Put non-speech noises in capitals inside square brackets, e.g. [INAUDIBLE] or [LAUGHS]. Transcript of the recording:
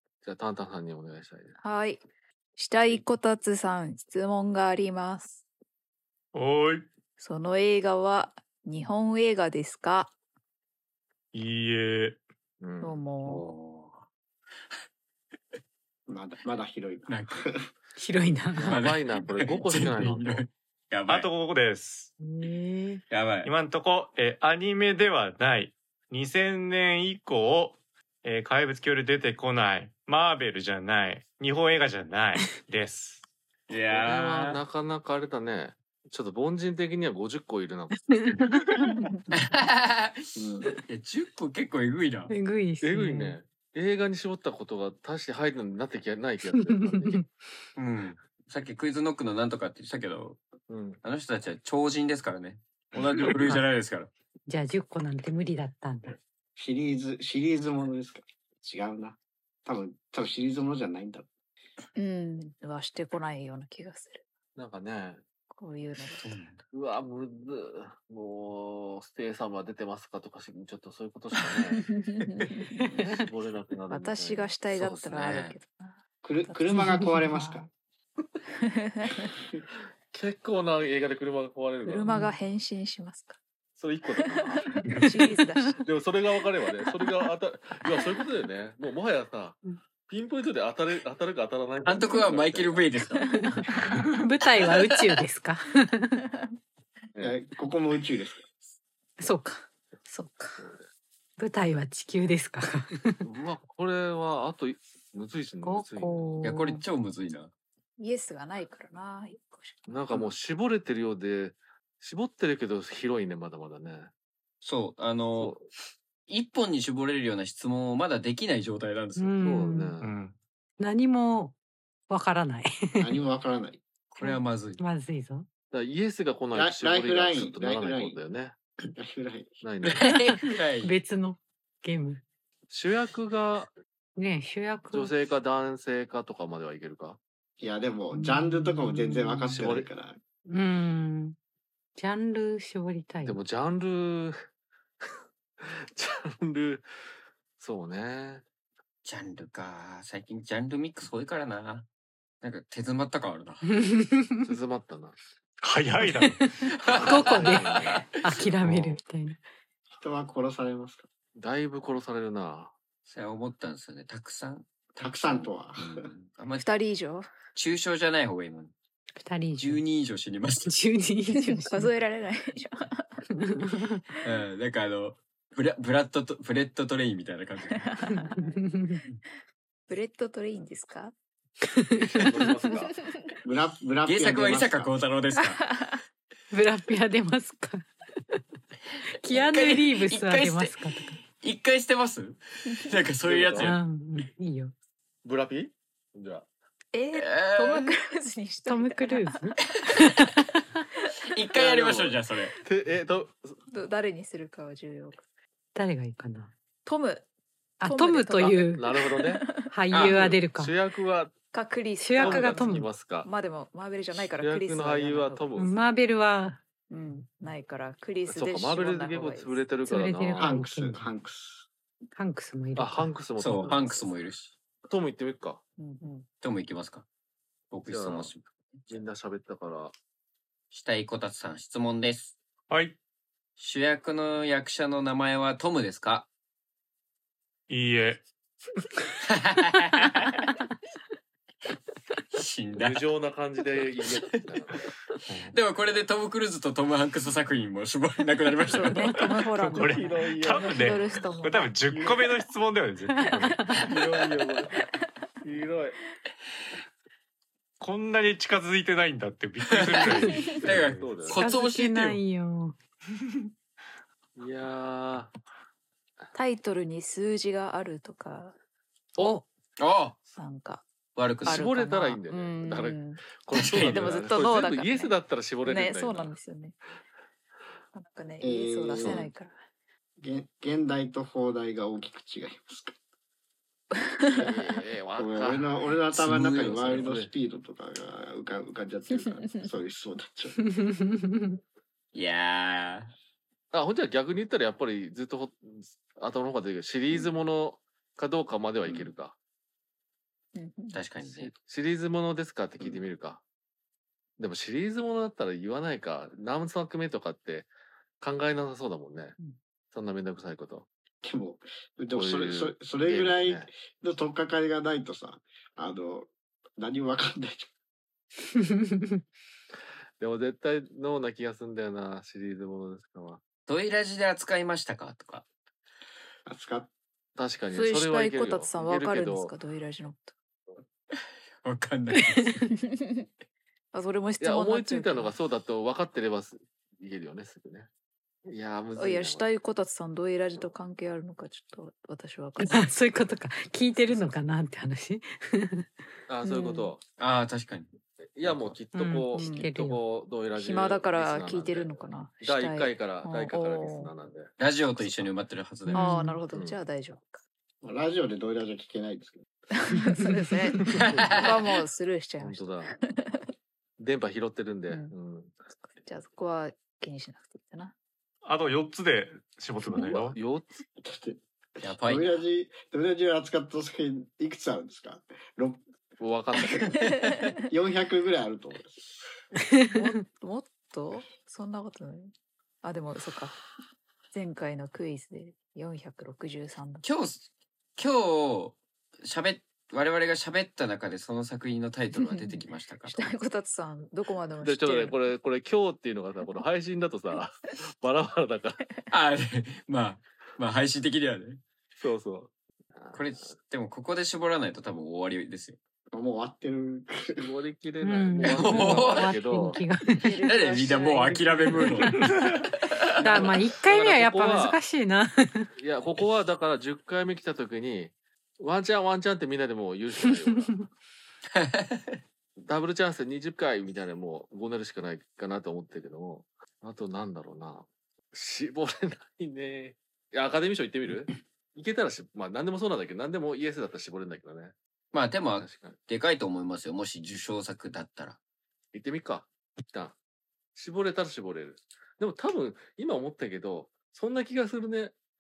じゃあタンタンさんにお願いしたいです。たはい死体こたつさん質問がありますはーその映画は日本映画ですかい。いいえ。う。どうんもおまだまだ広いー [LAUGHS] なんか、 [LAUGHS] 広いなやばいなこれ5個しかないの [LAUGHS] 全然広いやばい。あとここです。えやばい。今んとこ、えーアニメではない。2000年以降、えー怪物恐竜出てこない。マーベルじゃない。日本映画じゃない。です。こいれはやなかなかあれだね。ちょっと凡人的には50個いるな。ー。うん [LAUGHS] いや10個結構えぐいな。えぐいっすえぐいね。映画に絞ったことが大して入るのになってきゃない気がする感 [LAUGHS] じ。うん。さっきクイズノックのなんとかって言ってたけど、うん。あの人たちは超人ですからね。同じ部類じゃないですから。 [LAUGHS] じゃあ10個なんて無理だったんだ。シリーズ、シリーズものですか違うな。多分、多分シリーズものじゃないんだろうん、はしてこないような気がする。なんかね、こういうのが。そうなんだ。うわ、むず、もう、ステイ様出てますかとかし、ちょっとそういうことしかね、絞れなくなるみたいな。私が主体だったらあるけどな。う。くる車が壊れますか結構な映画で車が壊れるから。車が変身しますか。それ一個だな。シリーズだし。でもそれが分かればね、それが当た、いや、そういうことだよね。もうもはやさうん、ピンポイントで当たれ、当たるか当たらないか。監督はマイケル・ベイで [LAUGHS] すから。 [LAUGHS] 舞台は宇宙ですか [LAUGHS] いやここも宇宙ですかそうか。そうか。舞台は地球ですかうわ、これは、あと、むずいし、むず5い。個。いや、これ超むずいな。イエスがないからな。一個しかなんかもう絞れてるようで、絞ってるけど広いね、まだまだね。そう、あの、そ一本に絞れるような質問をまだできない状態なんですうよ。う。そうんね。うん。何もわからない。 [LAUGHS] ら。何もわからない。これはまずい。まずいぞ。だからイエスが来ないと絞りがちょっとならないことだよね。ライフラインないね。 [LAUGHS] [LAUGHS] 別のゲーム。主役がねえ主役。女性か男性かとかまではいけるか。いや、でも、ジャンルとかも全然分かってないから。うん。ジャンル絞りたい。で [LAUGHS] もジャンル、 [LAUGHS] ジャンル、そうね。ジャンルか。最近ジャンルミックス多いからな。なんか手詰まった感あるな。静まったな。早いだろ。 5個で諦めるみたいな。人は殺されますかだいぶ殺されるな。それは思ったんですよね。たくさん。たくさんとは。うんあんまり二人以上抽象じゃない方がいいもん。 2人以上10。人以上死にました。 10人 [LAUGHS] 以上。数えられないでしょ。[LAUGHS] [LAUGHS] [LAUGHS] うん、なんかあの、ブラブラッドと、ブレッドトレインみたい [LAUGHS] な感じ。ブレッドトレインですか戻りますかブラブラピア原作は出伊ますか坂幸太郎ですか [LAUGHS] ブラピア出ます [LAUGHS] かキアヌ・リーブスは出ますかとか。一回してますなんかそういうやつてうや。ん、いいよ。ブラピじゃあ。 [LAUGHS] えーえトーム・クルーズにしとトム・クルズーズ一回やりましょう、じゃあそれ。てえっと、誰にするかは重要か [LAUGHS] 誰がいいかなトムあ、トトムムとというなるほどね。俳優は出るか主。役はかクリス主役がトムいますか。まあでもマーベルじゃないから主クリス役の俳優はトムム。マーベルは、うんないからクリスでそうか、マーベルで結構潰れてるから絞んなな。方ハがいいンクス、ハンクス。ハンクスもいるあ、か。ハンクスもトムそう、ハンクスもいるし。トム行ってみるか。うんうんトム行きますか僕質問しみんな喋った [LAUGHS] から。したいこたつさん質問です。はい。主役の役者の名前はトムですか [LAUGHS] いいえ。死んだ無。情な感じで言え [LAUGHS] たでもこれでトム・クルーズとトム・ハンクス作品も絞れなくなりましたそうよねトム・ホランドこれトム多分ヒドね、ルストンこもれ多分10個目の質問だよね。10個目広いよ、これ。広い。こんなに近づいてないんだってびっくりする [LAUGHS] ぐらい。だかそうだらよコツ教えて近づけよ。ない [LAUGHS] よ。いやー。タイトルに数字があるとかおあなんかあ悪くあするる絞。れたらいいんだよねうんだからこ確かにそうなんだよでもずっとノーだからねこれ全部イエスだったら絞れるんだねよそうなんですよねなんかねえーイエスを出せないから現現代と放題が大きく違いますかえーわごめんか俺んないの俺の頭の中にすごいよワイルドそれスピードとかが浮か浮かんじゃってる [LAUGHS] から、そういうそうだっちゃう。いやあ、ほんじゃ逆に言ったらやっぱりずっとほ頭の方が出てくる。シリーズものかどうかまではいけるか。うんうんー、確かにねシ。シリーズものですかって聞いてみるか。でもシリーズものだったら言わないか。何作目とかって考えなさそうだもんね。そんなめんどくさいこと。でも、でもそこういれ、うそれ、それぐらゲいームねの取っかかりがないとさ、あの、何もわかんない。でも絶対ノーな気がすんだよな、シリーズものですからは。ドイラジで扱いましたかとか。扱っ確かに、そそういうれ主はいけ体るよ。こたつさんわかるんですいけかけドイラジのこ [LAUGHS] わかんない。とあそれも質どいや、問に思ないっちつゃういけたどのがそうだと分かってればす言えるよね、すぐね。いやー、むずいな。いや、死体こたつさん、どイラジと関係あるのか、ちょっと私は分かんないあ [LAUGHS] そういうことか。聞いてるのかなって話。あーそういうこと。ああ、確かに。いや、もうきっとこう、うんきっとこう、どういうラジオ暇だから聞いてるのかな。リスナーなんで。第一死体回から、うん第一回からリスナーなんで。ラジオと一緒に埋まってるはずだよ。ああ、なるほど。うんじゃあ大丈夫か。 [LAUGHS] ラジオでどういうラジオ聞けないですけど。そうです [LAUGHS] ね。ここはもうスルーしちゃいま本した。当だ。電波拾ってるんで。ううん。 [LAUGHS] じゃあそこは気にしなくていい [LAUGHS] かな。あと4つで絞ってくださいよ。 4つだってやばいドイラジ、ドイラジを扱った作品いくつあるんですかろ分かん [LAUGHS] ないけど。 ?400 ぐらいあると思うんです。ももっとそんなことない。あ、でもそっか。前回のクイズで463だ。今日、今日、喋っ、我々が喋った中でその作品のタイトルは出てきま [LAUGHS] したか死体こたつさん、どこまでも知でっちょてっとるね、これ、これ、今日っていうのがさ、この配信だと [LAUGHS] さ、バラバラだから。ああ、でまあ、まあ配信的にはね。そ [LAUGHS] うそう。これ、でもここで絞らないと多分終わりですよ。もう終わってる。絞りきれうない。ん。もう終わってんだけ終わどって。ん気がなんでみんなもう諦めムード [LAUGHS] だからまあ1回目はやっぱ難しいな。いや、ここはだから10回目来た時に、ワンチャンワンチャンってみんなでもう言うしかないよ俺は [LAUGHS] ダブルチャンスで20回みたいなもう5なるしかないかなと思ってるけども、あとなんだろうな。絞れないね。いや、アカデミー賞行ってみる行けたらし、まあ何でもそうなんだけど、何でもイエスだったら絞れるんだけどね。 [LAUGHS] まあでも、確かに。でかいと思いますよ。もし受賞作だったら。行ってみっか。一旦。絞れたら絞れる。でも多分、今思ったけど、そんな気がするね。